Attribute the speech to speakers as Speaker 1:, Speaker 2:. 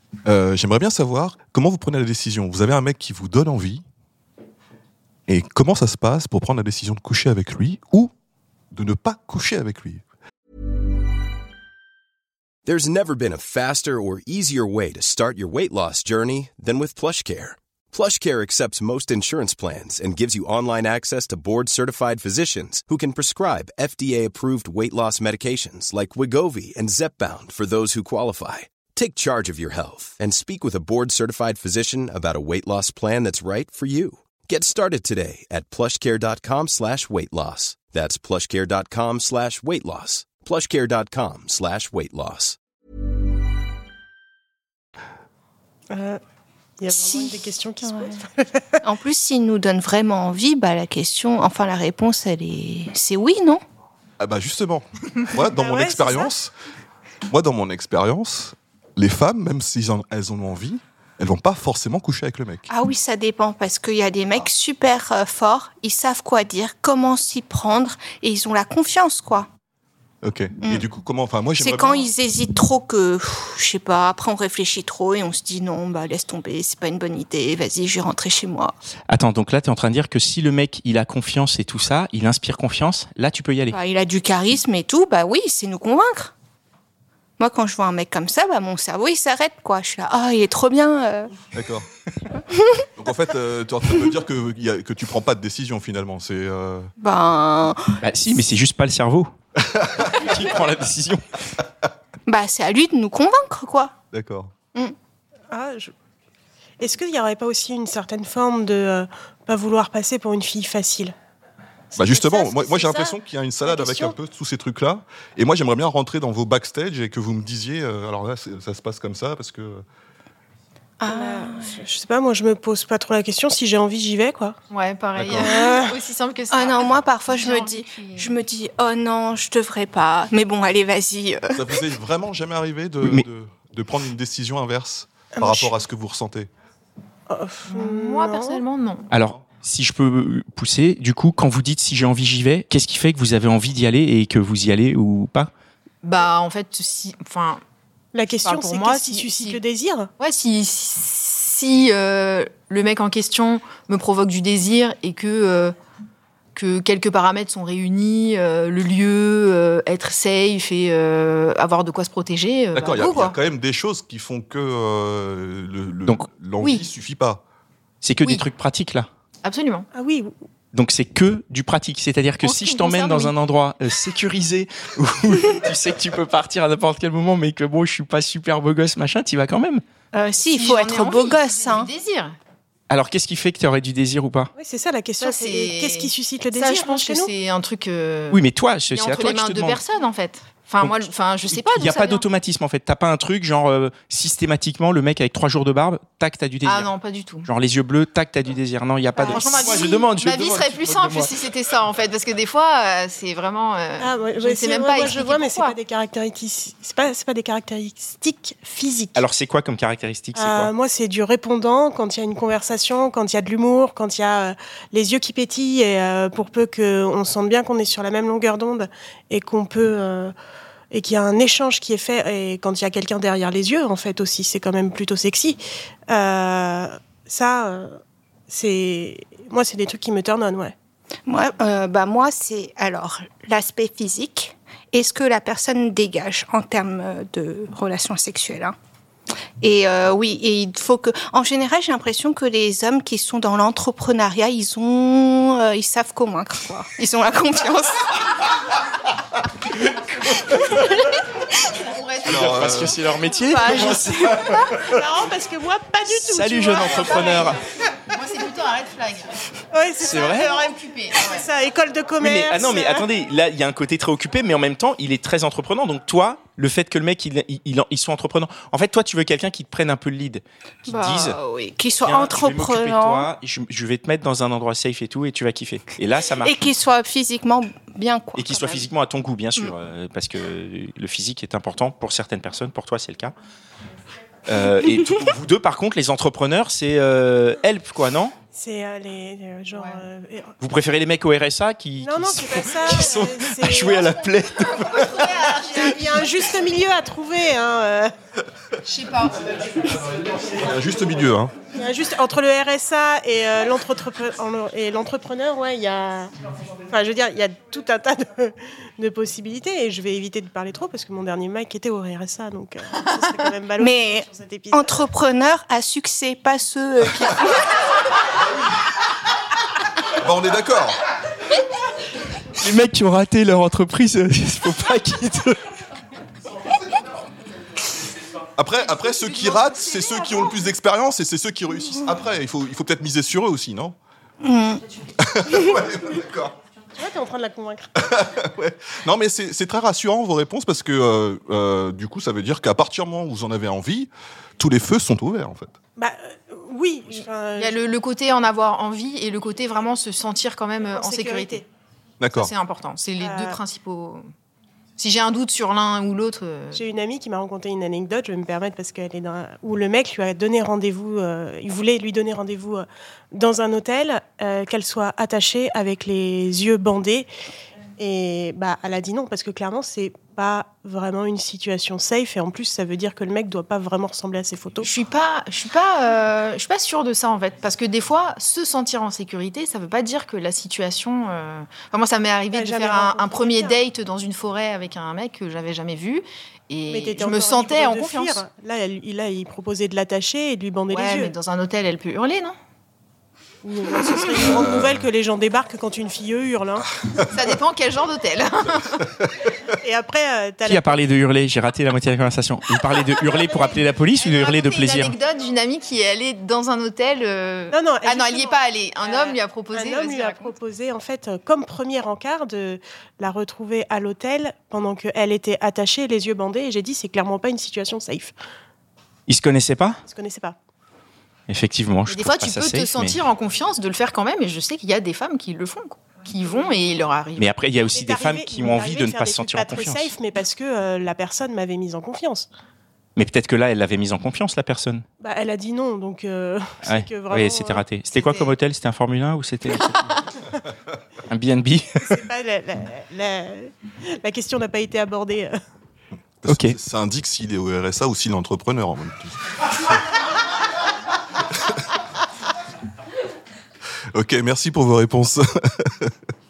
Speaker 1: euh, j'aimerais bien savoir comment vous prenez la décision. Vous avez un mec qui vous donne envie et comment ça se passe pour prendre la décision de coucher avec lui ou de ne pas coucher avec lui.
Speaker 2: There's never been a faster or easier way to start your weight loss journey than with PlushCare. PlushCare accepts most insurance plans and gives you online access to board-certified physicians who can prescribe FDA-approved weight loss medications like Wigovi and Zepbound for those who qualify. Take charge of your health and speak with a board-certified physician about a weight loss plan that's right for you. Get started today at plushcare.com slash weight loss. That's plushcare.com slash weight loss. plushcare.com slash weight loss.
Speaker 3: Euh, Il y a vraiment
Speaker 4: Si.
Speaker 3: des questions qui se
Speaker 4: Ouais.
Speaker 3: posent.
Speaker 4: En plus, s'il nous donne vraiment envie, bah, la question, enfin la réponse, elle est, c'est oui, non
Speaker 1: Ah bah justement, moi dans
Speaker 3: Ah
Speaker 1: mon
Speaker 3: ouais, c'est ça.
Speaker 1: expérience, moi dans mon expérience, les femmes, même si elles en ont envie, elles vont pas forcément coucher avec le mec.
Speaker 4: Ah oui, ça dépend parce qu'il y a des mecs super euh, forts, ils savent quoi dire, comment s'y prendre et ils ont la confiance, quoi.
Speaker 1: Ok. Et du coup comment, enfin moi j'aimerais
Speaker 4: C'est quand
Speaker 1: bien-
Speaker 4: ils hésitent trop que, pff, je sais pas, après on réfléchit trop et on se dit non, bah laisse tomber, c'est pas une bonne idée, vas-y, je vais rentrer chez moi.
Speaker 5: Attends, donc là, tu es en train de dire que si le mec, il a confiance et tout ça, il inspire confiance, là, tu peux y aller.
Speaker 4: Bah, il a du charisme et tout, bah oui, c'est nous convaincre. Moi, quand je vois un mec comme ça, bah mon cerveau il s'arrête, quoi. Je suis là, ah, il est trop bien. euh.
Speaker 1: D'accord. Donc en fait, euh, tu es en train de me dire que, y a- que tu prends pas de décision finalement. C'est euh,
Speaker 4: Ben,
Speaker 5: Bah si, mais c'est juste pas le cerveau qui prend la décision.
Speaker 4: bah c'est à lui de nous convaincre, quoi.
Speaker 1: d'accord.
Speaker 3: Ah, je- Est-ce qu'il n'y aurait pas aussi une certaine forme de euh, pas vouloir passer pour une fille facile
Speaker 1: Bah
Speaker 3: C'est
Speaker 1: justement,
Speaker 3: ça,
Speaker 1: moi, moi, j'ai
Speaker 3: c'est
Speaker 1: l'impression qu'il y a une salade avec
Speaker 3: question.
Speaker 1: un peu tous ces trucs-là. Et moi j'aimerais bien rentrer dans vos backstage et que vous me disiez, euh, alors là c'est- ça se passe comme ça parce que...
Speaker 6: Ah,
Speaker 3: ça. Je sais pas, moi je me pose pas trop la question. Si j'ai envie, j'y vais quoi.
Speaker 6: Ouais, pareil.
Speaker 1: D'accord.
Speaker 6: euh, aussi simple que ça.
Speaker 4: Ah non, moi parfois je
Speaker 6: J'ai
Speaker 4: me
Speaker 6: envie,
Speaker 4: dis,
Speaker 6: puis-
Speaker 4: je me dis, oh non, je devrais pas. Mais bon, allez, vas-y. euh.
Speaker 1: Ça vous est vraiment jamais arrivé de,
Speaker 5: Oui, mais-
Speaker 1: de, de prendre une décision inverse par
Speaker 3: moi, je-
Speaker 1: rapport à ce que vous ressentez
Speaker 3: Euh, pff,
Speaker 6: Moi,
Speaker 3: non.
Speaker 6: personnellement, non.
Speaker 5: Alors, si je peux pousser, du coup, quand vous dites si j'ai envie, j'y vais, qu'est-ce qui fait que vous avez envie d'y aller et que vous y allez ou pas
Speaker 6: Bah, en fait, si. Enfin,
Speaker 3: La question
Speaker 6: Enfin, pour
Speaker 3: c'est
Speaker 6: moi,
Speaker 3: qu'est-ce qui
Speaker 6: si-
Speaker 3: suscite
Speaker 6: si-
Speaker 3: le désir
Speaker 6: ouais, si. Si euh, le mec en question me provoque du désir et que. euh, que quelques paramètres sont réunis, euh, le lieu, euh, être safe et euh, avoir de quoi se protéger. euh,
Speaker 1: D'accord, il
Speaker 6: bah,
Speaker 1: y, a- il
Speaker 6: go,
Speaker 1: y a
Speaker 6: quoi.
Speaker 1: quand même des choses qui font que euh, le- le-
Speaker 5: Donc,
Speaker 1: l'envie
Speaker 6: oui.
Speaker 1: suffit pas.
Speaker 5: C'est que
Speaker 6: Oui.
Speaker 5: des trucs pratiques là.
Speaker 6: bah, Absolument.
Speaker 3: Ah oui,
Speaker 5: Donc c'est que du pratique, c'est-à-dire que
Speaker 6: En ce
Speaker 5: si
Speaker 6: qui
Speaker 5: je
Speaker 6: me
Speaker 5: t'emmène
Speaker 6: concerne,
Speaker 5: dans
Speaker 6: oui.
Speaker 5: un endroit euh, sécurisé où tu sais que tu peux partir à n'importe quel moment, mais que bon, je suis pas super beau gosse machin, tu vas quand même.
Speaker 4: Euh, si, il
Speaker 6: Si
Speaker 4: faut
Speaker 6: j'en ai
Speaker 4: être beau
Speaker 6: envie,
Speaker 4: gosse.
Speaker 6: j'ai du
Speaker 4: hein.
Speaker 6: désir.
Speaker 5: Alors qu'est-ce qui fait que tu aurais du désir ou pas
Speaker 3: Ouais, c'est ça la question.
Speaker 6: Ça,
Speaker 3: c'est
Speaker 6: c'est-
Speaker 3: Qu'est-ce qui suscite le désir
Speaker 6: Ça, je pense
Speaker 3: chez
Speaker 6: que
Speaker 3: nous
Speaker 6: c'est un truc. euh,
Speaker 5: Oui, mais toi, c'est
Speaker 6: qui est
Speaker 5: c'est à
Speaker 6: entre
Speaker 5: toi
Speaker 6: les
Speaker 5: que
Speaker 6: mains
Speaker 5: je te
Speaker 6: de
Speaker 5: demande.
Speaker 6: personnes, en fait. Enfin,
Speaker 5: Donc,
Speaker 6: moi, je- enfin, je sais pas.
Speaker 5: Il n'y a
Speaker 6: d'où ça
Speaker 5: pas
Speaker 6: vient.
Speaker 5: d'automatisme en fait. T'as pas un truc genre euh, systématiquement le mec avec trois jours de barbe, tac, t'as du désir.
Speaker 6: Ah non, pas du tout.
Speaker 5: Genre les yeux bleus, tac, t'as du désir. Non, il n'y a pas de.
Speaker 6: Franchement, ma vie,
Speaker 5: Moi, Ah, je demande, je
Speaker 6: ma vie
Speaker 5: demande,
Speaker 6: serait
Speaker 5: tu
Speaker 6: plus
Speaker 5: te moques de
Speaker 6: simple
Speaker 5: moi.
Speaker 6: si c'était ça, en fait. Parce que des fois, euh, c'est vraiment. euh,
Speaker 3: Ah, ouais,
Speaker 6: je
Speaker 3: ouais,
Speaker 6: ne sais
Speaker 3: c'est-
Speaker 6: même
Speaker 3: ouais,
Speaker 6: pas.
Speaker 3: moi, je
Speaker 6: expliquer
Speaker 3: vois, mais c'est pas
Speaker 6: pourquoi.
Speaker 3: des caractéristiques. C'est pas, c'est pas des caractéristiques physiques.
Speaker 5: Alors c'est quoi comme caractéristique c'est
Speaker 3: Euh,
Speaker 5: quoi
Speaker 3: moi, c'est du répondant quand il y a une conversation, quand il y a de l'humour, quand il y a euh, les yeux qui pétillent, et euh, pour peu qu'on sente bien qu'on est sur la même longueur d'onde et qu'on peut. euh, et qu'il y a un échange qui est fait, et quand il y a quelqu'un derrière les yeux, en fait, aussi, c'est quand même plutôt sexy. Euh, ça, euh, c'est. Moi, c'est des trucs qui me turn on, ouais.
Speaker 4: Moi, euh, bah moi, c'est alors l'aspect physique et ce que la personne dégage en termes euh, de relations sexuelles. hein. Et euh, oui, et il faut que. En général, j'ai l'impression que les hommes qui sont dans l'entrepreneuriat, ils ont, euh, ils savent convaincre. Quoi. Ils ont la confiance.
Speaker 1: Alors,
Speaker 5: Parce que c'est leur métier.
Speaker 6: Bah, je-
Speaker 3: Non, parce que moi, pas du tout.
Speaker 5: Salut jeune entrepreneur.
Speaker 6: Moi, c'est plutôt un red flag.
Speaker 5: C'est vrai.
Speaker 6: Occupé.
Speaker 3: C'est ça, école de
Speaker 5: Oui,
Speaker 3: commerce.
Speaker 5: mais, ah non, mais attendez, là, il y a un côté très occupé, mais en même temps, il est très entreprenant. Donc, toi, le fait que le mec, il, il, il- il soit entrepreneur. En fait, toi, tu veux quelqu'un qui te prenne un peu le lead, qui
Speaker 3: Bah,
Speaker 5: te dise.
Speaker 4: Oh oui, qu'ils soient
Speaker 5: Tiens, je vais m'occuper de
Speaker 4: entrepreneurs
Speaker 5: toi, Je, je vais te mettre dans un endroit safe et tout, et tu vas kiffer. Et là, ça marche.
Speaker 4: et qu'ils soient physiquement bien. Quoi,
Speaker 5: Et qu'il
Speaker 4: quand
Speaker 5: soit
Speaker 4: même.
Speaker 5: physiquement à ton
Speaker 3: Mm.
Speaker 5: goût, bien sûr, euh, parce que le physique est important pour certaines personnes, pour toi c'est le cas. Euh, et tout- vous deux, par contre, les entrepreneurs, c'est euh, help, quoi, non
Speaker 3: C'est euh, les, les- genre. euh, et-
Speaker 5: Vous préférez les mecs au RSA qui,
Speaker 3: Non,
Speaker 5: qui
Speaker 3: non,
Speaker 5: se
Speaker 3: c'est
Speaker 5: font-
Speaker 3: pas ça.
Speaker 5: qui
Speaker 3: euh,
Speaker 5: sont
Speaker 3: c'est-
Speaker 5: à jouer à la plaie
Speaker 3: Il y a un juste milieu à trouver. hein, euh.
Speaker 6: Je sais pas.
Speaker 1: Un juste milieu, hein.
Speaker 3: Il y a juste entre le RSA et euh, l'entreprepe- en- et l'entrepreneur, ouais, il y a, enfin, je veux dire, il y a tout un tas de, de possibilités et je vais éviter de parler trop parce que mon dernier mic était au RSA, donc euh, ce serait quand même ballot
Speaker 4: Mais
Speaker 3: sur cet épisode.
Speaker 4: Entrepreneur à succès, pas ceux euh, qui...
Speaker 1: Bah, on est d'accord.
Speaker 5: Les mecs qui ont raté leur entreprise, euh, faut pas qu'ils
Speaker 1: Après, après ceux qui ratent, c'est ceux qui ont le plus d'expérience et c'est ceux qui réussissent. Après, il faut, il faut peut-être miser sur eux aussi, non Ouais, d'accord.
Speaker 3: Tu vois, t'es en train de la convaincre.
Speaker 1: Non, mais c'est c'est très rassurant vos réponses parce que euh, euh, du coup, ça veut dire qu'à partir du moment où vous en avez envie, tous les feux sont ouverts en fait.
Speaker 3: Bah euh, oui. enfin,
Speaker 6: Il y a le, le côté en avoir envie et le côté vraiment se sentir quand même euh, en, sécurité. Ça,
Speaker 1: D'accord.
Speaker 6: C'est important. C'est les
Speaker 3: Euh,
Speaker 6: deux principaux. Si j'ai un doute sur l'un ou l'autre, euh,
Speaker 3: J'ai une amie qui m'a raconté une anecdote, je vais me permettre parce qu'elle est dans. où le mec lui a donné rendez-vous, euh, il voulait lui donner rendez-vous euh, dans un hôtel, euh, qu'elle soit attachée avec les yeux bandés. Et bah, elle a dit non parce que clairement, c'est pas vraiment une situation safe et en plus, ça veut dire que le mec doit pas vraiment ressembler à ses
Speaker 6: je
Speaker 3: photos.
Speaker 6: suis pas, je suis pas, euh, je suis pas sûre de ça en fait, parce que des fois, se sentir en sécurité, ça veut pas dire que la situation. euh, enfin, moi, ça m'est arrivé
Speaker 3: T'as
Speaker 6: de
Speaker 3: jamais
Speaker 6: faire un, un
Speaker 3: rencontré
Speaker 6: premier
Speaker 3: quelqu'un.
Speaker 6: date dans une forêt avec un mec que j'avais jamais vu et
Speaker 3: t'étais encore
Speaker 6: je me
Speaker 3: libre
Speaker 6: sentais en
Speaker 3: de
Speaker 6: confiance.
Speaker 3: fuir. Là, elle- il- là, il proposait de l'attacher et de lui bander
Speaker 6: Ouais,
Speaker 3: les
Speaker 6: mais
Speaker 3: yeux. euh,
Speaker 6: dans un hôtel, elle peut hurler, non
Speaker 3: Ce serait une grande nouvelle que les gens débarquent quand une fille hurle. hein.
Speaker 6: Ça dépend quel genre d'hôtel.
Speaker 3: Et après, euh, t'as
Speaker 5: Qui a parlé de hurler J'ai raté la moitié de la conversation. Vous parlez de hurler pour appeler la police ou de
Speaker 6: Elle m'a
Speaker 5: hurler de
Speaker 6: raconté
Speaker 5: plaisir
Speaker 6: Une anecdote d'une amie qui est allée dans un hôtel. euh,
Speaker 3: Non, non,
Speaker 6: Ah non, elle n'y est
Speaker 3: justement.
Speaker 6: pas allée. Un
Speaker 3: Euh,
Speaker 6: homme lui a proposé.
Speaker 3: Un homme
Speaker 6: vas-y,
Speaker 3: lui a
Speaker 6: raconte.
Speaker 3: proposé, en fait, euh, comme premier encart, de la retrouver à l'hôtel pendant qu'elle était attachée, les yeux bandés. Et j'ai dit, c'est clairement pas une situation safe.
Speaker 5: Ils se connaissaient pas
Speaker 3: Je ne connaissais pas.
Speaker 5: Effectivement, je
Speaker 6: Mais des
Speaker 5: trouve
Speaker 6: fois,
Speaker 5: pas
Speaker 6: tu
Speaker 5: ça
Speaker 6: peux te
Speaker 5: safe, mais-
Speaker 6: sentir en confiance de le faire quand même. Et je sais qu'il y a des femmes qui le font, quoi, qui y vont et il leur arrive.
Speaker 5: Mais après, il y a aussi
Speaker 3: Il
Speaker 5: des
Speaker 3: est
Speaker 5: femmes
Speaker 3: arrivé-
Speaker 5: qui
Speaker 3: il
Speaker 5: ont
Speaker 3: est
Speaker 5: envie
Speaker 3: arrivé
Speaker 5: de ne
Speaker 3: faire
Speaker 5: pas
Speaker 3: des
Speaker 5: se
Speaker 3: trucs
Speaker 5: sentir en
Speaker 3: pas très
Speaker 5: confiance.
Speaker 3: safe, mais parce que euh, la personne m'avait mise en confiance.
Speaker 5: Mais peut-être que là, elle l'avait mise en confiance, la personne.
Speaker 3: Bah, elle a dit non, donc euh, c'est
Speaker 5: Ouais.
Speaker 3: que vraiment,
Speaker 5: oui, c'était
Speaker 3: euh,
Speaker 5: raté. C'était quoi
Speaker 6: c'était-
Speaker 5: comme hôtel C'était un Formule 1 ou c'était un BNB
Speaker 3: c'est pas la, la- la- la question n'a pas été abordée. euh.
Speaker 1: Parce que
Speaker 5: Ok.
Speaker 1: Ça indique s'il est au RSA ou s'il est entrepreneur en même temps. ok, merci pour vos réponses.